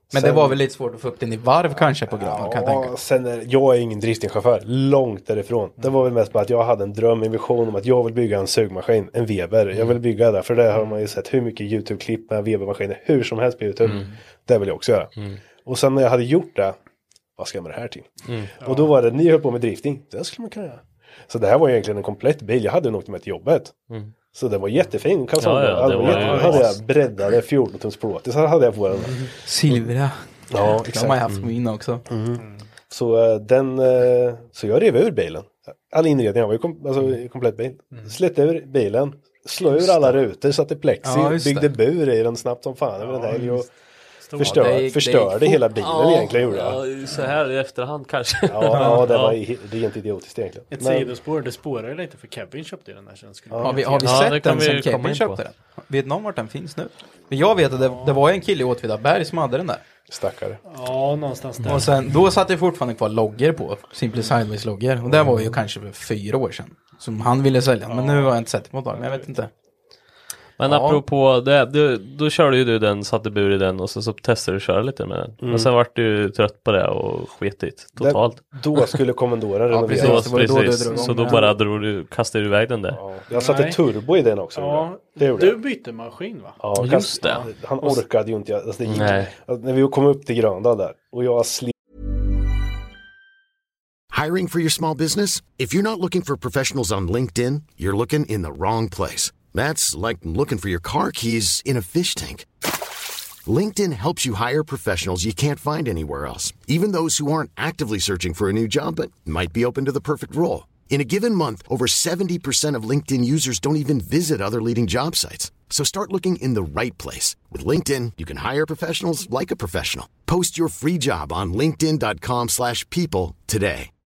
Men det Sen- var väl lite svårt att få upp den i varv kanske på Gröndal kan jag tänka. Ja, sen är, jag är ingen driftingchaufför, långt därifrån. Det var väl mest bara att jag hade en dröm, en vision om att jag vill bygga en sugmaskin, en Weber. Jag vill bygga det, för det har man ju sett hur mycket YouTube-klipp med Weber-maskiner, hur som helst på YouTube. Mm. Det vill jag också göra. Och sen när jag hade gjort det, vad ska jag med det här till? Mm. Och då var det, ni höll på med drifting, det skulle man kunna göra. Så det här var ju egentligen en komplett bil, jag hade den åkt med till jobbet. Så den var jättefin, Cassandra. Mm. Ja, ja, det Den var ju- Mm. jättefin. Alltså, hade jag breddade 14-tums plåtisar hade jag på den. Silvra, Ja, det har man ju haft på min också. Mm. så, eh, den, eh, så jag rev ur bilen. All inredning, jag var ju kom, alltså, i komplett bil. Slet ur bilen, slog ur alla rutor, satte plexi, Ja, just byggde det. bur i den snabbt som fan över en helg och förstör, Ja, det gick- det förstörde gick fort. hela bilen egentligen gjorde jag. Ja, så här i efterhand kanske. Ja, ja, det var i- rent idiotiskt egentligen. Ett Men- sidospår, det spårar ju lite för Kevin köpte ju den där sen skulle Har vi, har vi Ja, det sett kan den vi sen ju komma Kevin in på. köpte den? Vet någon vart den finns nu? Men jag vet att det, det var en kille i Åtvidaberg som hade den där. Stackare. Ja, någonstans där. Och sen, då satt det fortfarande kvar loggor på, Simply Sideways loggor. Och det var ju kanske för fyra år sedan. Som han ville sälja, men nu har jag inte sett det på ett tag, men jag vet inte. Men Ja. apropå det, du, då körde ju du den, satte bur i den och så, så testade du att köra lite med den. Men sen vart du trött på det och sket i det totalt. Då skulle kommendoren precis. renoveras. så, det var ju då du precis, drog igång så då den. bara drog du, kastade du iväg den där. Ja, jag satte Nej. turbo i den också. gjorde ja, jag. Det gjorde du jag. bytte maskin va? Ja, kast- Just det. Han orkade ju inte. Alltså, det gick. Nej. Alltså, när vi kom upp till Gröndal där och jag slet Hiring for your small business? If you're not looking for professionals on LinkedIn, you're looking in the wrong place. That's like looking for your car keys in a fish tank. LinkedIn helps you hire professionals you can't find anywhere else, even those who aren't actively searching for a new job but might be open to the perfect role. In a given month, over 70% of LinkedIn users don't even visit other leading job sites. So start looking in the right place. With LinkedIn, you can hire professionals like a professional. Post your free job on linkedin.com/people slash people today.